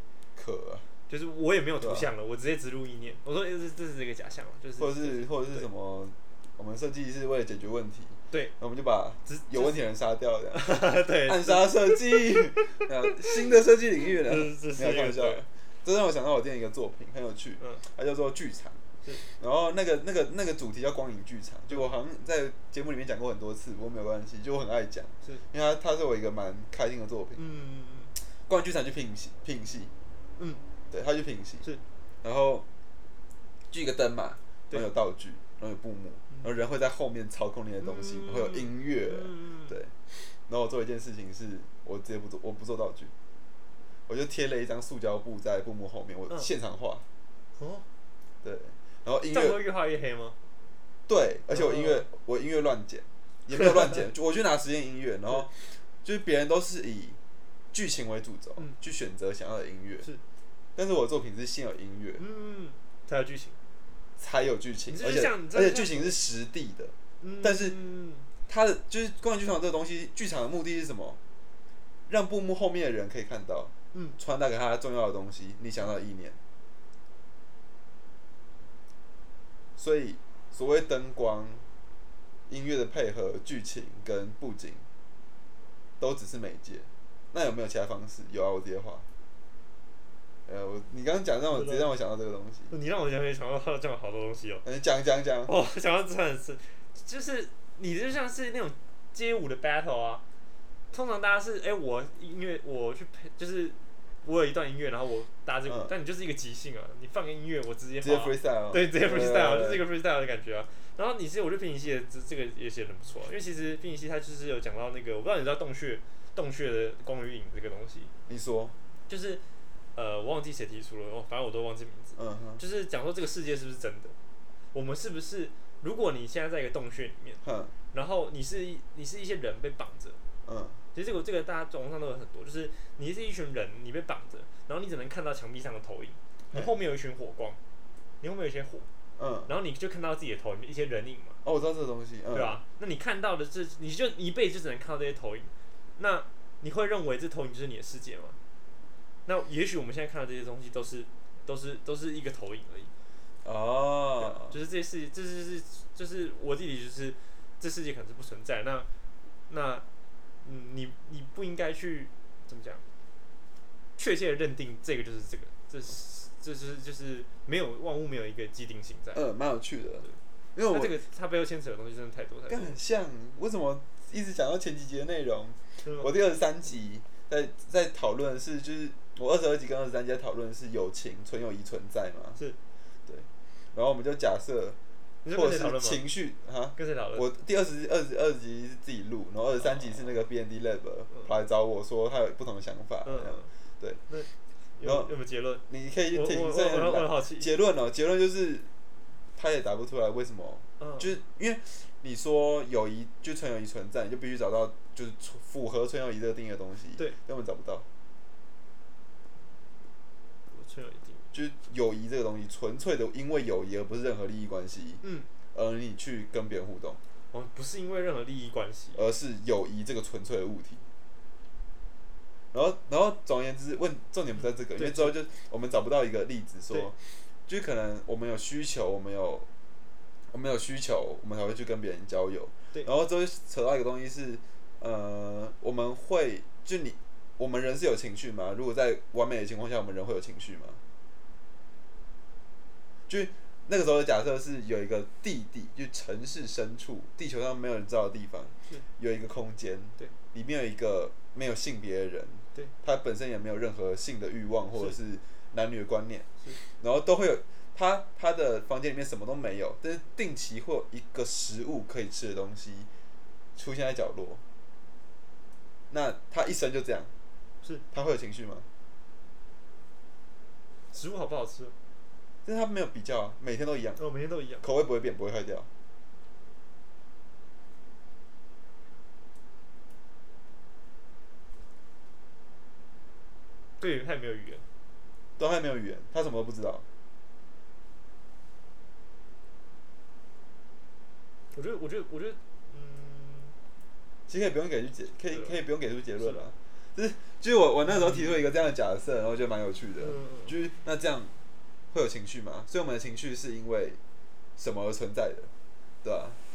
可啊，就是我也没有图像了，我直接植入意念。我说诶这这是一个假象了，啊就是啊或者是或者是什么，我们设计是为了解决问题，对，那我们就把只有问题的人杀掉，这样 对，暗杀设计，对啊新的设计领域呢？这这没是有一开玩个笑对的，这让我想到我电影一个作品，很有趣，嗯它叫做《剧场是》，然后那个那个那个主题叫光影剧场，就我好像在节目里面讲过很多次，不过没有关系，就我很爱讲，是因为它它是我一个蛮开心的作品。嗯光影剧场去品戏品戏，嗯对，他去品戏，是，然后聚一个灯嘛，对然后有道具，然后有布幕，然后人会在后面操控那些东西，嗯然后有音乐，嗯对。然后我做一件事情是，我直接不做，我不做道具，我就贴了一张塑胶布在布幕后面，我嗯现场画，哦，对，然后音这样乐会越嗯画越黑吗？对，而且我音乐、我音乐乱剪，也没有乱 剪，就我去拿实验音乐，然后就是别人都是以剧情为主轴、嗯去选择想要的音乐，是，但是我的作品是先有音乐嗯，才有剧情。才有剧情你，这而就且像你这而且就像剧情是实地的，嗯但是嗯它的就是关于剧场这个东西，剧场的目的是什么？让布幕后面的人可以看到，嗯，传达给他重要的东西，你想到的意念。所以，所谓灯光、音乐的配合、剧情跟布景，都只是媒介。那有没有其他方式？有啊，我直接画。呃，我你刚刚讲让我直接让我想到这个东西。你让我想想到这样好多东西哦。嗯，讲讲讲，哦，想到真的是，就是你就像是那种街舞的 battle 啊。通常大家是哎、我音乐我去配，就是我有一段音乐，然后我搭这个，嗯但你就是一个即兴啊，你放个音乐，我直接直接滑 freestyle，哦对，直接 freestyle，、就是一个个 freestyle 的感觉啊。然后你其实我觉得平行系的这这个也写的很不错，啊因为其实平行系它就是有讲到那个，我不知道你知道洞穴洞穴的光与影这个东西，你说，就是呃我忘记谁提出了，哦，反正我都忘记名字，嗯哼，就是讲说这个世界是不是真的，我们是不是如果你现在在一个洞穴里面，哼，然后你是一你是一些人被绑着，嗯，其实这个这个大家网络上都有很多，就是你是一群人，你被绑着，然后你只能看到墙壁上的投影，你对后面有一群火光，你后面有一些火，嗯，然后你就看到自己的投影，一些人影嘛，哦，我知道这个东西，嗯，对吧、，啊那你看到的这，你就一辈子就只能看到这些投影，那你会认为这投影就是你的世界吗？那也许我们现在看到这些东西都是都是都是一个投影而已，对啊哦，就是这些事，这是是就是我弟弟就是这世界可能是不存在，那那嗯，你你不应该去怎么讲，确切的认定这个就是这个，这是这就是就是没有万物没有一个既定性在，嗯，蛮有趣的，因为那我这个它背后牵扯的东西真的太多太多跟了，很像，为什么一直讲到前几集的内容？真的吗我第二十三集在在讨论的是，就是我二十二集跟二十三集在讨论的是友情、纯友谊存在嘛？是，对。然后我们就假设，你是或跟者谁讨是论吗？呃情绪啊，跟谁讨论？我第二十二十二集是自己录，然后二十三集是那个 B N D Lab 跑来找我说他有不同的想法，这样哦嗯，对。那然后有有没有结论？你可以去我我听我这样我我很的好奇，结论哦，结论就是他也答不出来为什么嗯，就是因为你说友谊就纯友谊存在，你就必须找到就是符合纯友谊这个定义的东西，对，根本找不到。我确有一定，就是友谊这个东西，纯粹的因为友谊而不是任何利益关系，嗯，而你去跟别人互动，哦，不是因为任何利益关系，而是友谊这个纯粹的物体。然后，然后总而言之，问重点不在这个，嗯因为之后就我们找不到一个例子对说，就是可能我们有需求，我们有我们有需求，我们才会去跟别人交友。对然后之后就扯到一个东西是，呃，我们会就你我们人是有情绪吗？如果在完美的情况下，我们人会有情绪吗？就那个时候的假设是有一个地底，就城市深处，地球上没有人知道的地方是，有一个空间，对，里面有一个没有性别的人，对，他本身也没有任何性的欲望或者是男女的观念是，然后都会有他他的房间里面什么都没有，但是定期会有一个食物可以吃的东西出现在角落，那他一生就这样，是他会有情绪吗？食物好不好吃？哦但是他没有比较啊，每天都一样，我每天都一样。口味不会变，不会坏掉。对，太没有语言。对，他也没有语言，他什么都不知道。我觉得，我觉得，我觉得，嗯，其实可以不用给出结，可以对啊可以不用给出结论了。就是就是我我那时候提出一个这样的假设，然后觉得蛮有趣的。嗯嗯就是那这样会有情绪吗？所以我们的情绪是因为什么而存在的，对吧、